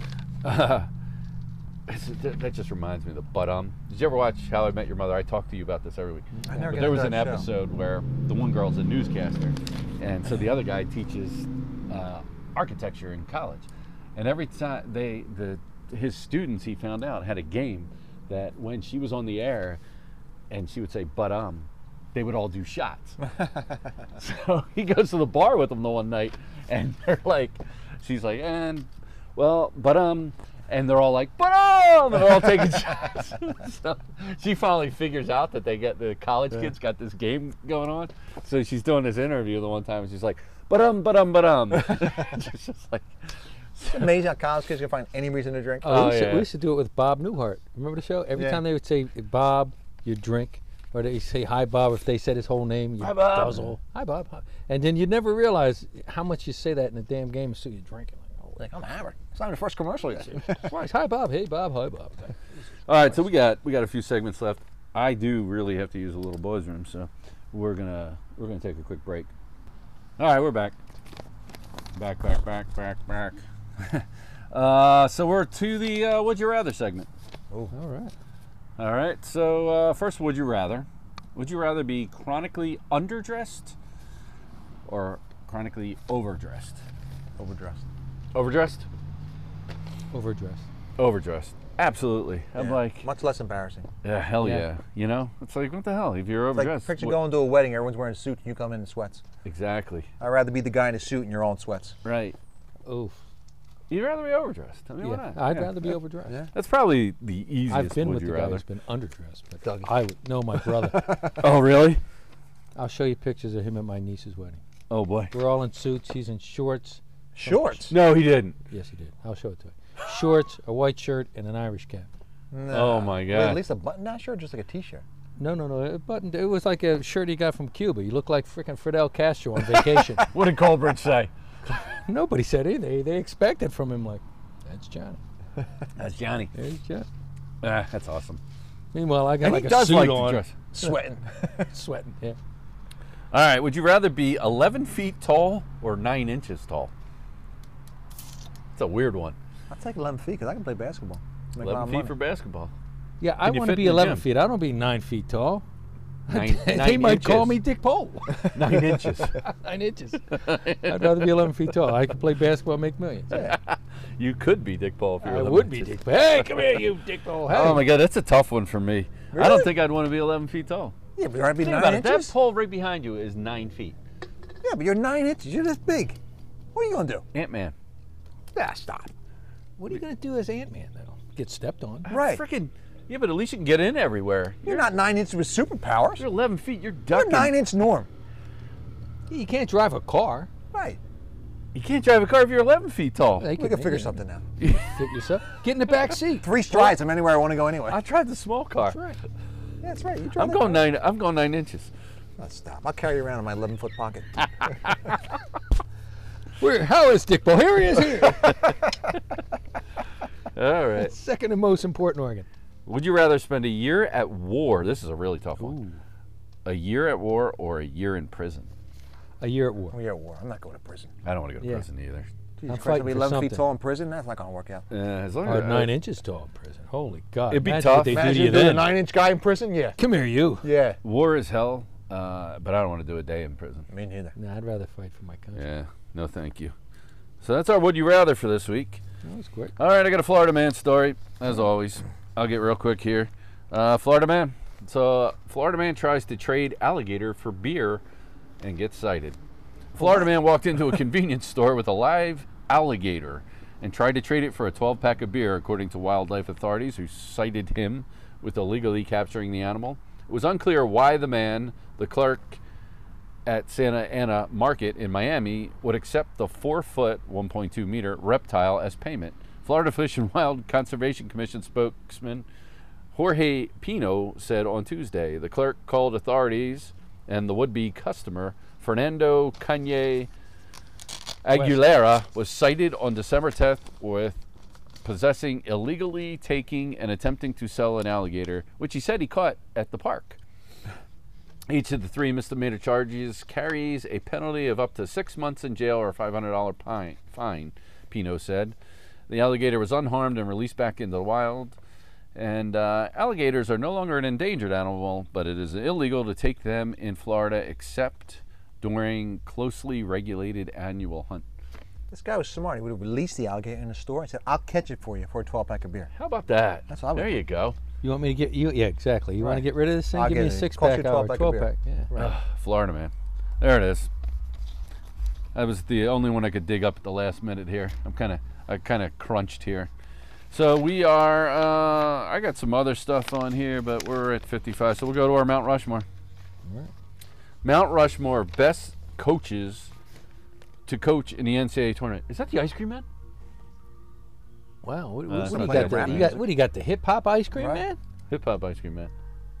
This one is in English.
It's- that that just reminds me of the but um. Did you ever watch How I Met Your Mother? I talk to you about this every week. I never But get there was into an that show. episode where the one girl's a newscaster, and so the other guy teaches uh, architecture in college. And every time they the his students, he found out had a game that when she was on the air, and she would say but um, they would all do shots. So he goes to the bar with them the one night, and they're like, she's like, and well, but um, and they're all like, but um, and they're all taking shots. so she finally figures out that they get the college kids got this game going on. So she's doing this interview the one time, and she's like, but um, but um, but um. it's just like, It's amazing how college kids can find any reason to drink. Oh, we, used to, yeah. we used to do it with Bob Newhart. Remember the show? Every Yeah. time they would say, eh, Bob, you drink. Or they say, hi, Bob. If they said his whole name, you Hi, Bob. guzzle. Hi, Bob. Hi. And then you'd never realize how much you say that in a damn game as soon as you're drinking. Like, oh, Like, I'm hammered. It's not even the first commercial yet. Christ. hi, Bob. Hey, Bob. Hi, Bob. all right, so we got we got a few segments left. I do really have to use a little boys' room, so we're gonna we're gonna take a quick break. All right, we're back. Back, back, back, back, back. uh, so we're to the uh, Would You Rather segment. All right. All right, so uh, first, would you rather? Would you rather be chronically underdressed or chronically overdressed? Overdressed. Overdressed? Overdressed. Overdressed. Absolutely. I'm Yeah. like, much less embarrassing. yeah, hell yeah. Yeah. You know? It's like, what the hell? If you're It's like overdressed. picture what- going to a wedding, everyone's wearing suits, and you come in in sweats. Exactly. I'd rather be the guy in a suit and you're all in sweats. Right. Oof. You'd rather be overdressed. I mean, why Yeah. not? I'd Yeah. rather be overdressed. Yeah. That's probably the easiest. I've been would with you the guy rather? who's been underdressed. But Dougie. I would. No, my brother. Oh, really? I'll show you pictures of him at my niece's wedding. Oh boy. We're all in suits. He's in shorts. Shorts. No, he didn't. Yes, he did. I'll show it to you. Shorts, a white shirt, and an Irish cap. Nah. Oh, my Wait, God. at least a button-down shirt, or just like a t-shirt. No, no, no. It buttoned. It was like a shirt he got from Cuba. You look like freaking Fidel Castro on vacation. What did Coldbridge say? Nobody said anything. They expected from him like, "That's Johnny. That's Johnny. There's Johnny." Ah, that's awesome. Meanwhile, I got And like he a does suit like to on, dress. Sweating. sweating. Yeah. All right. Would you rather be 11 feet tall or nine inches tall? It's a weird one. I'll take 11 feet because I can play basketball. Make a lot 11 of feet money. for basketball. Yeah, I Can you want to fit be in the 11 gym? feet. I don't be nine feet tall. Nine, they nine might call me inches. Dick Pole. nine inches. nine inches. I'd rather be 11 feet tall. I could play basketball, and make millions. You could be Dick Paul if you were I 11 would be inches. Dick Pole. Hey, come here, you Dick Pole. Hey. Oh my God, that's a tough one for me. I don't Really? think I'd want to be 11 feet tall. Yeah, but you're be Think nine about it. inches. That pole right behind you is nine feet. yeah, but you're nine inches. You're this big. What are you gonna do? Ant Man. Yeah, stop. What are you going to do as Ant Man, though? Get stepped on. Right. Freaking. Yeah, but at least you can get in everywhere. You're not nine inches with superpowers. You're You're 11 feet. You're ducking. nine inch norm. You can't drive a car. Right. You can't drive a car if you're 11 feet tall. They We could can figure maybe something out. Fit yourself. Get in the back seat. Three strides. I'm anywhere I want to go anyway. I tried the small car. That's right. yeah, that's right. You drive I'm that going car. nine. I'm going nine inches. Oh, stop. I'll carry you around in my 11 foot pocket. Where? How is Dick Pole? Here he is. Here. All right. Second and most important organ. Would you rather spend a year at war? This is a really tough one. A year at war or a year in prison? A year at war. We're at war. I'm not going to prison. I don't want to go to Yeah. prison either. I'm Christ, I'll fighting be for 11 something. feet tall in prison. That's not going to work out. Uh, as long Or as nine inches tall in prison. Holy God. It'd be Imagine what tough. they do to Imagine you you doing a then. nine inch guy in prison. Yeah. Come here, you. Yeah. War is hell, uh, but I don't want to do a day in prison. Me neither. No, I'd rather fight for my country. Yeah. No, thank you. So that's our would you rather for this week. That was quick. All right, I got a Florida man story, as always. I'll get real quick here. Uh, Florida man. So, uh, Florida man tries to trade alligator for beer and gets cited. Florida man walked into a convenience store with a live alligator and tried to trade it for a 12 pack of beer, according to wildlife authorities, who cited him with illegally capturing the animal. It was unclear why the man, the clerk, at Santa Ana Market in Miami would accept the four foot, 1.2 meter reptile as payment. Florida Fish and Wild Conservation Commission spokesman Jorge Pino said on Tuesday the clerk called authorities and the would be customer, Fernando Kanye Aguilera was cited on December 10th with possessing, illegally taking, and attempting to sell an alligator, which he said he caught at the park. Each of the three misdemeanor charges carries a penalty of up to six months in jail or a $500 pine, fine, Pino said. The alligator was unharmed and released back into the wild. And uh, alligators are no longer an endangered animal, but it is illegal to take them in Florida except during closely regulated annual hunt. This guy was smart. He would have released the alligator in the store and said, I'll catch it for you for a 12 pack of beer. How about that? That's what I would there do. you go. You want me to get you? Yeah, exactly. You want Right. to get rid of this thing? I'll Give me a get it. six Cost pack you or 12 a pack of twelve beer. pack. Yeah. Florida man. There it is. That was the only one I could dig up at the last minute here. I'm kind of I kind of crunched here. So we are. Uh, I got some other stuff on here, but we're at 55. So we'll go to our Mount Rushmore. Mount Rushmore best coaches to coach in the NCAA tournament. Is that the ice cream man? Wow. What, Uh, what, do you somebody got? rap The, you music. got what do you got? The hip hop ice cream Right. man? Hip hop ice cream man.